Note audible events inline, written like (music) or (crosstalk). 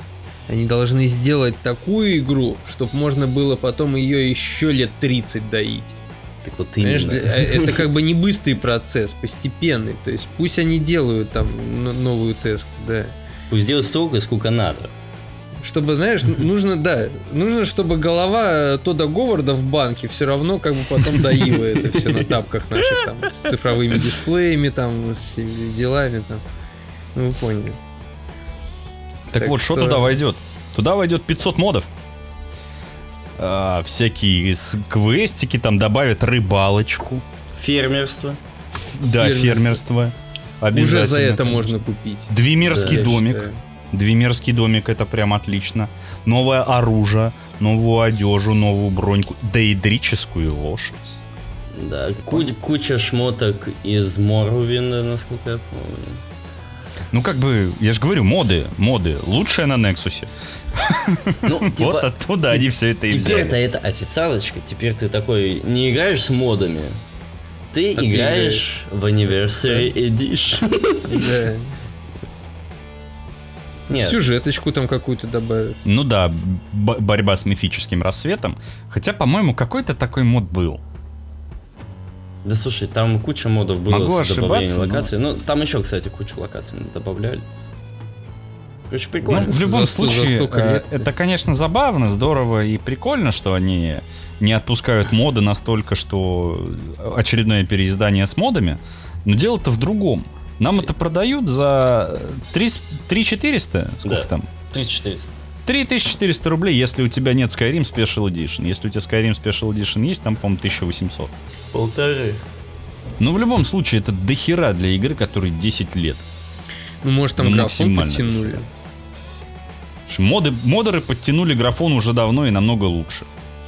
Они должны сделать такую игру, чтобы можно было потом ее еще лет 30 доить. Так вот Понимаешь, именно. для- э, это как бы не быстрый процесс, постепенный. То есть пусть они делают там но- новую теску, да. Пусть делают столько, сколько надо. Чтобы, знаешь, н- нужно, да, нужно, чтобы голова э, Тода Говарда в банке все равно как бы потом доила это все на тапках наших там, с цифровыми дисплеями там, с всеми делами там. Ну, вы поняли. Так, Так вот, что что- туда войдет? Туда войдет 500 модов. А, всякие с- квестики, там добавят рыбалочку. Фермерство. Да, Фермерство. фермерство. Обязательно. Уже за это конечно. можно купить. Двимерский Я домик. считаю. Двимерский домик, это прям отлично. Новое оружие, новую одежу, новую броньку. Деидрическую лошадь. Да, куч- куча шмоток из Морвина, насколько я помню. Ну, как бы, я же говорю, моды, моды. Лучшее на Нексусе. Ну, вот типа, оттуда ти- они все это и взяли. теперь-то это официалочка, теперь ты такой не играешь с модами. Ты А ты играешь в Anniversary (laughs) Edition. Да. Нет, Сюжеточку там какую-то добавят. Ну да, бо- борьба с мифическим рассветом. Хотя, по-моему, какой-то такой мод был. да слушай, там куча модов было Могу с добавлением ошибаться, но- локаций. Ну, там еще, кстати, кучу локаций добавляли. Короче, Ну, прикольно. в любом за сто- за случае, столько э, лет. это, конечно, забавно, здорово и прикольно, что они не отпускают моды настолько, что очередное переиздание с модами. Но дело-то в другом. Нам это продают за 3, 3400, сколько Да. там? 3400. 3400 рублей, если у тебя нет Skyrim Special Edition. Если у тебя Skyrim Special Edition есть, там, по-моему, 1800. Полторы. Но в любом случае, это дохера для игры, которой 10 лет. Ну, может, там Ну, графон максимально подтянули. Потому что Моды, модеры подтянули графон уже давно и намного лучше.